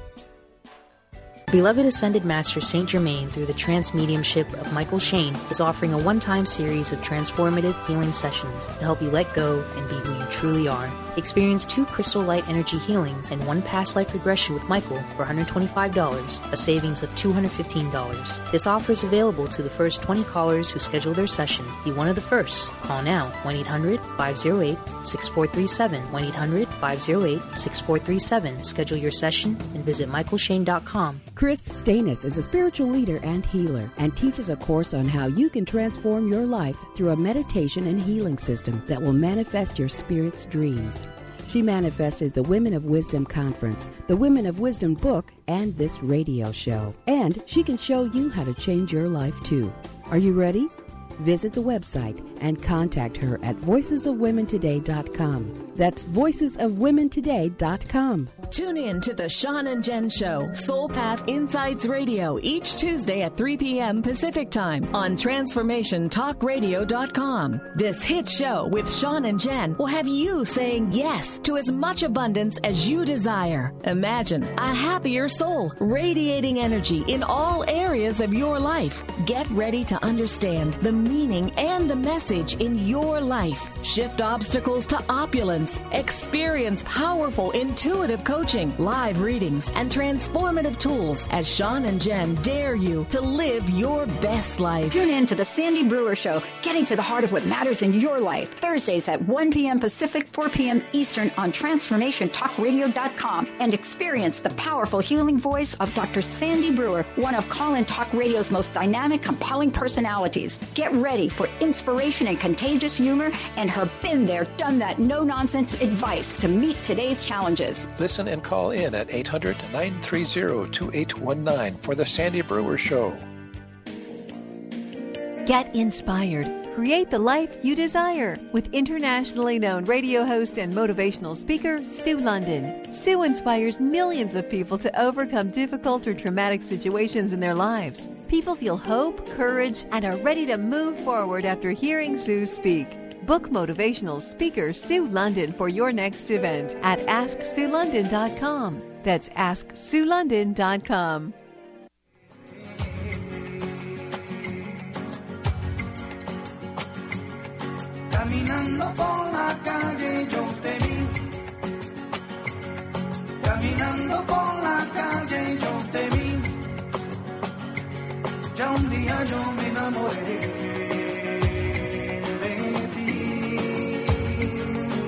Beloved Ascended Master Saint Germain, through the trance mediumship of Michael Shane, is offering a one time series of transformative healing sessions to help you let go and be who you truly are. Experience two crystal light energy healings and one past life regression with Michael for $125, a savings of $215. This offer is available to the first 20 callers who schedule their session. Be one of the first. Call now 1 800 508 6437. 1 800 508 6437. Schedule your session and visit michaelshane.com. Kris Steinnes is a spiritual leader and healer and teaches a course on how you can transform your life through a meditation and healing system that will manifest your spirit's dreams. She manifested the Women of Wisdom Conference, the Women of Wisdom book, and this radio show. And she can show you how to change your life too. Are you ready? Visit the website and contact her at voicesofwomentoday.com. That's voicesofwomentoday.com. Tune in to the Sean and Jen Show, Soul Path Insights Radio, each Tuesday at 3 p.m. Pacific Time on TransformationTalkRadio.com. This hit show with Sean and Jen will have you saying yes to as much abundance as you desire. Imagine a happier soul, radiating energy in all areas of your life. Get ready to understand the meaning and the message in your life. Shift obstacles to opulence. Experience powerful, intuitive coaching, live readings, and transformative tools as Sean and Jen dare you to live your best life. Tune in to the Sandy Brewer Show, getting to the heart of what matters in your life. Thursdays at 1 p.m. Pacific, 4 p.m. Eastern on TransformationTalkRadio.com and experience the powerful healing voice of Dr. Sandy Brewer, one of Call In Talk Radio's most dynamic, compelling personalities. Get ready for inspiration and contagious humor and her been there, done that, no nonsense advice to meet today's challenges. Listen and call in at 800 930 2819 for The Sandy Brewer Show. Get inspired. Create the life you desire with internationally known radio host and motivational speaker Sue London. Sue inspires millions of people to overcome difficult or traumatic situations in their lives. People feel hope, courage, and are ready to move forward after hearing Sue speak. Book motivational speaker Sue London for your next event at AskSueLondon.com. That's AskSueLondon.com. Caminando por la calle yo te vi. Caminando por la calle yo te vi. Ya un día yo me enamoré